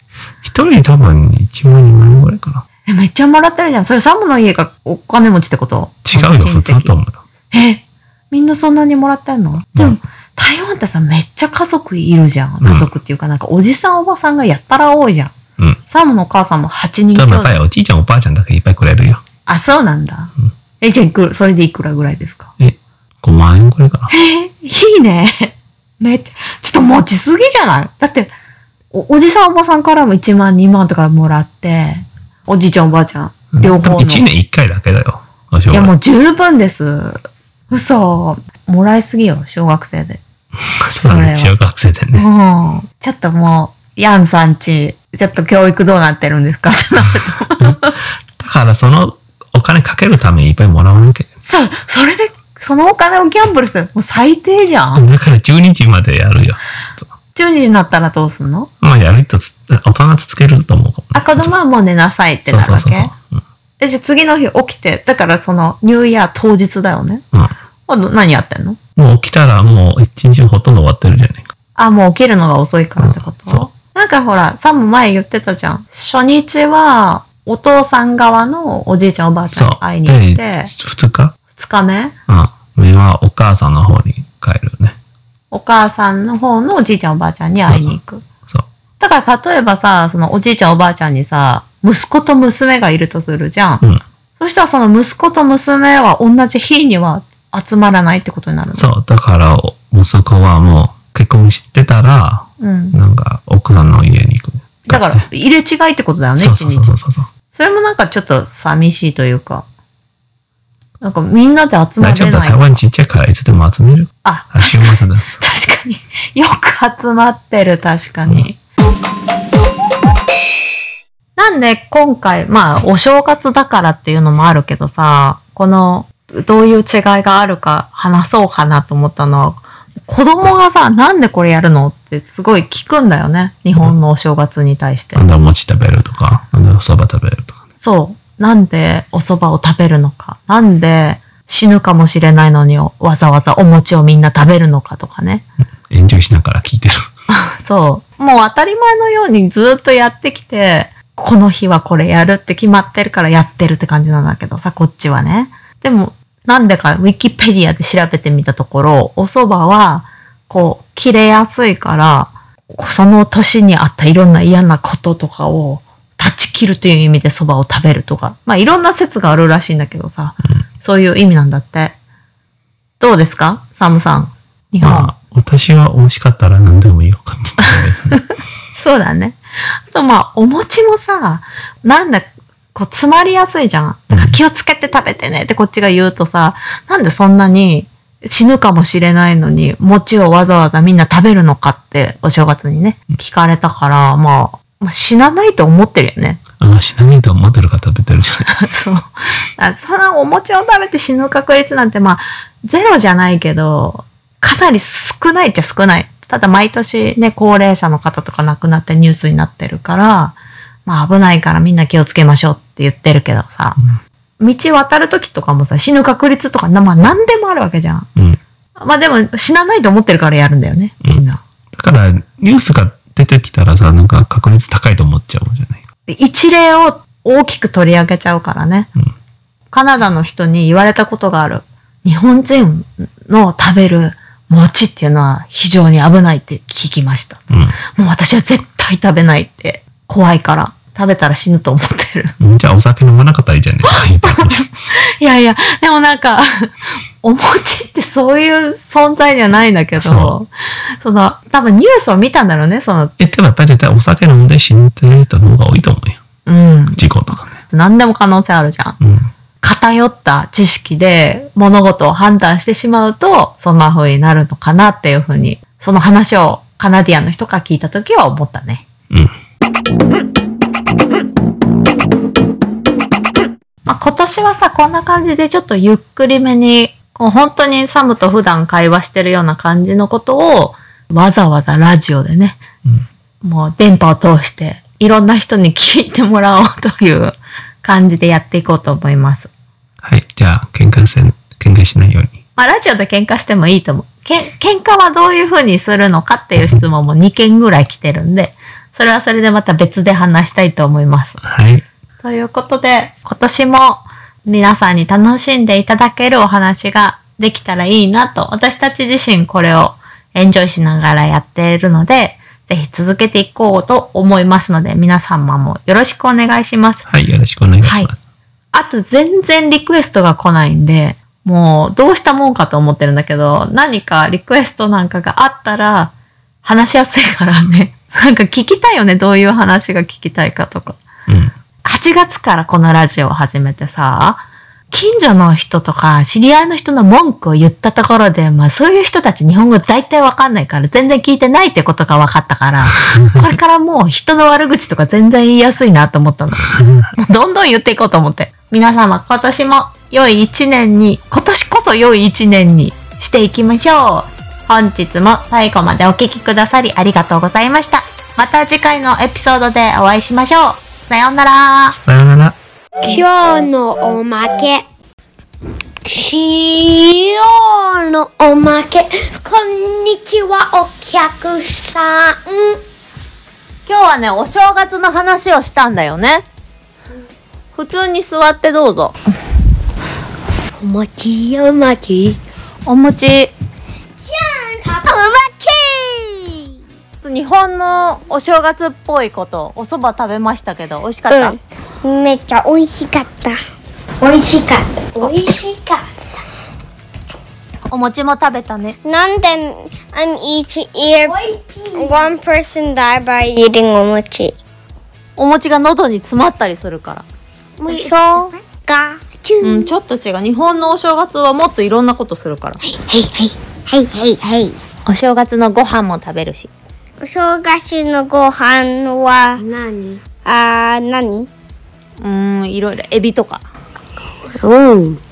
一人多分1万2万円くらいかな。え、めっちゃもらってるじゃん。それサムの家がお金持ちってこと違うよ、親戚普通だと思うよ。え、みんなそんなにもらってんのでも、台湾ってさ、めっちゃ家族いるじゃん。うん家族っていうか、なんかおじさんおばさんがやったら多いじゃん。うん。サムのお母さんも8人兄多分やっぱ弟。りおじいちゃんおばあちゃんだけいっぱいくれるよ。あ、そうなんだ。え、じゃあいくら、それでいくらぐらいですかえ、5万円くらいかな。え、いいね。めっちゃ、ちょっと持ちすぎじゃないだってお、おじさんおばさんからも1万2万とかもらって、おじいちゃんおばあちゃん、両方の。 1年1回だけだよ。お正いや、も月。う十分です。嘘。もらいすぎよ、小学生で。そうだね、それ中学生でね。もう、ちょっともう、ヤンさんち、ちょっと教育どうなってるん ですかだから、そのお金かけるためにいっぱいもらうわけ。そう、それで、そのお金をギャンブルする。もう最低じゃん。だから12時までやるよ。 10時になったらどうすんのまあ、やるとつ、大人つつけると思うかもね。あ、子供はもう寝なさいってそうなるそうわそうけそう。うんで、じゃあ次の日起きて、だからその、ニューイヤー当日だよね。うんあの何やってんのもう起きたらもう一日ほとんど終わってるじゃないか。あ、もう起きるのが遅いからってこと、うんそなんかほら、サム前言ってたじゃん。初日は、お父さん側のおじいちゃんおばあちゃんそうに。会いに行っでて、、二日二日目、うん。目はお母さんの方に帰るね。お母さんの方のおじいちゃんおばあちゃんに会いに行く。そう。だから例えばさ、そのおじいちゃんおばあちゃんにさ、息子と娘がいるとするじゃん。うん。そしたらその息子と娘は同じ日には集まらないってことになるのそう。だから、息子はもう結婚してたら、うん。なんか奥さんの家に行く。だから、入れ違いってことだよね、そうそうそう一そ日うそう。それもなんかちょっと寂しいというか。なんかみんなで集ま大丈れ夫だ。ない。台湾ちっちゃいからいつでも集める。あ、あ、週末だ。確かに。 よく集まってる、確かに。なんで今回、まあ、お正月だからっていうのもあるけどさ、この、どういう違いがあるか話そうかなと思ったのは、子供がさ、なんでこれやるのってすごい聞くんだよね。日本のお正月に対してな。んだ、餅食べるとか、なんだ、そば食べるとかね。そう。なんでお蕎麦を食べるのか。なんで死ぬかもしれないのにわざわざお餅をみんな食べるのかとかね。エンジョイしながら聞いてる。そう。もう当たり前のようにずっとやってきて、この日はこれやるって決まってるからやってるって感じなんだけどさ、こっちはね。でも、なんでかウィキペディアで調べてみたところ、お蕎麦は、こう、切れやすいから、その年にあったいろんな嫌なこととかを断ち切るという意味で蕎麦を食べるとか。まあ、いろんな説があるらしいんだけどさ、そういう意味なんだって。どうですかサムさん。日本。まあ、私は美味しかったら何でもよかっ たと思う。そうだね。あとまあ、お餅もさ、なんだ、こう、詰まりやすいじゃん。だから気をつけて食べてねってこっちが言うとさ、なんでそんなに死ぬかもしれないのに、餅をわざわざみんな食べるのかって、お正月にね、聞かれたから、まあ、まあ、死なないと思ってるよね。あ、死なないと思ってるから食べてるじゃない。そう。あそらお餅を食べて死ぬ確率なんてまあ、ゼロじゃないけど、かなり少ないっちゃ少ない。ただ毎年ね、高齢者の方とか亡くなってニュースになってるから、まあ危ないからみんな気をつけましょうって言ってるけどさ、道渡る時とかもさ、死ぬ確率とか、なまあ何でもあるわけじゃん。うん。まあでも死なないと思ってるからやるんだよね、みんな。だから、ニュースが出てきたらさ、なんか確率高いと思っちゃうじゃない。で一例を大きく取り上げちゃうからね。うんカナダの人に言われたことがある。日本人の食べる餅っていうのは非常に危ないって聞きました。もう私は絶対食べないって。怖いから。食べたら死ぬと思ってる。 うん。じゃあお酒飲まなかったらいいじゃ んね。言いたいじゃんいやいや、でもなんか、 お餅ってそういう存在じゃないんだけど、そその、多分ニュースを見たんだろうね、その、え、でもやっぱり絶対お酒飲んで死んでる人の方が多いと思うよ。うん。事故とかね。何でも可能性あるじゃん。うん。偏った知識で物事を判断してしまうと、そんな風になるのかなっていう風に、その話をカナディアンの人から聞いた時は思ったね。うん。まあ、今年はさ、こんな感じでちょっとゆっくりめに、こう本当にサムと普段会話してるような感じのことを、わざわざラジオでね、もう電波を通して、いろんな人に聞いてもらおうという感じでやっていこうと思います。はい。じゃあ、喧嘩せん、喧嘩しないように。まあ、ラジオで喧嘩してもいいと思う。けん喧嘩はどういう風にするのかっていう質問も2件ぐらい来てるんで、それはそれでまた別で話したいと思います。はい。ということで、今年も皆さんに楽しんでいただけるお話ができたらいいなと、私たち自身これをエンジョイしながらやっているので、ぜひ続けていこうと思いますので、皆様もよろしくお願いします。はい。よろしくお願いします。あと全然リクエストが来ないんで、もうどうしたもんかと思ってるんだけど、何かリクエストなんかがあったら話しやすいからね。 なんか聞きたいよね、どういう話が聞きたいかとか。うん。 8月からこのラジオを始めてさ、近所の人とか知り合いの人の文句を言ったところで、まあそういう人たち日本語大体わかんないから全然聞いてないってことが分かったから、これからもう人の悪口とか全然言いやすいなと思ったの。どんどん言っていこうと思って。皆様今年も良い一年に、今年こそ良い一年にしていきましょう。本日も最後までお聞きくださりありがとうございました。また次回のエピソードでお会いしましょう。さようなら。さよなら。今日のおまけ。今日のおまけ。こんにちは、お客さん。今日はね、お正月の話をしたんだよね。普通に座ってどうぞ。おまけ、おまけ。お餅。おまけ日本のお正月っぽいこと、お蕎麦食べましたけど、美味しかった、うん、めっちゃ美味しかった。美味しかった。美味しかっお餅も食べたね。た。なんで、I'm eating ear. One person die by eating お餅。お餅が喉に詰まったりするから。お正月。うん、ちょっと違う。日本のお正月はもっといろんなことするから。はいはい。はいはいはい。お正月のご飯も食べるし。お正月のご飯は何あー何うん、いろいろ。エビとか。うん